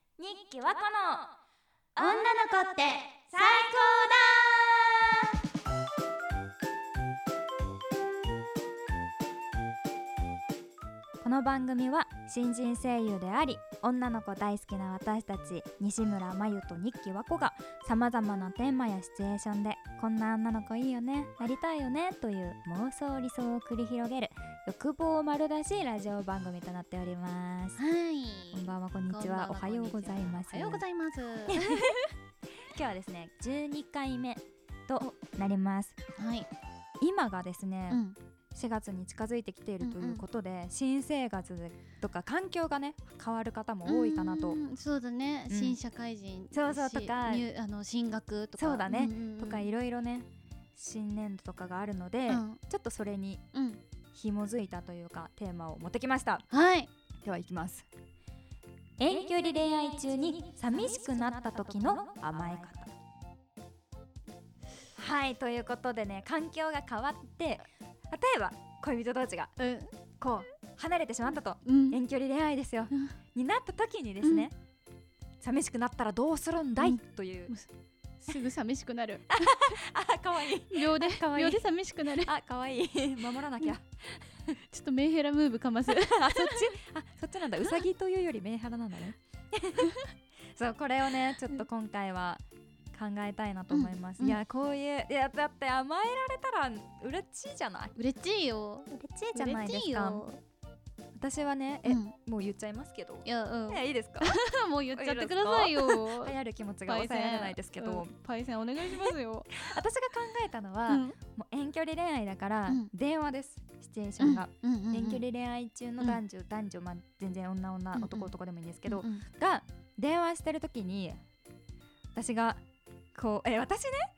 日記はこの女の子って最高だこの番組は新人声優であり女の子大好きな私たち西村真由と日記和子がさまざまなテーマやシチュエーションでこんな女の子いいよねなりたいよねという妄想理想を繰り広げる欲望丸出しラジオ番組となっております。はいこんばんはこんにちはおはようございます。おはようござい ます今日はですね12回目となりますはい、今がですね、うん、 4月に近づいてきているとうんいううんことで、新生活とか環境がね変わる方も多いかなと、うんそうだね、うん新社会人そうそうしとか入あの進学とかそうだねんんとかいろいろね新年度とかがあるので、うんちょっとそれにうん紐づいたというかテーマを持ってきましたはいでは行きます遠距離恋愛中に寂しくなった時の甘え方はいということでね環境が変わって例えば恋人同士がうんこう離れてしまったとうん遠距離恋愛ですようんになった時にですね、寂しくなったらどうするんだい、うんというすぐ寂しくなるあかわいい秒でかわいい秒で寂しく なるあかわいい守らなきゃちょっとメンヘラムーブかますあそっちあそっちなんだうさぎというよりメンヘラなんだね そうこれをねちょっと今回は考えたいなと思います、うんいやこういういやだって甘えられたら嬉しいじゃない 嬉しいよ嬉しいじゃないで嬉しすいかよ私はねえ、うんもう言っちゃいますけどいやうんえいいです かもう言っちゃってくださいよ流行る気持ちが抑えられないですけど、うんパイセンお願いしますよ私が考えたのは、うんもう遠距離恋愛だからうん電話です、シチュエーションが、うんうんうんうん遠距離恋愛中の男女、男女まあ全然女女、うんうん男男でもいいんですけど、うんうんが電話してる時に私がこうえ私ね、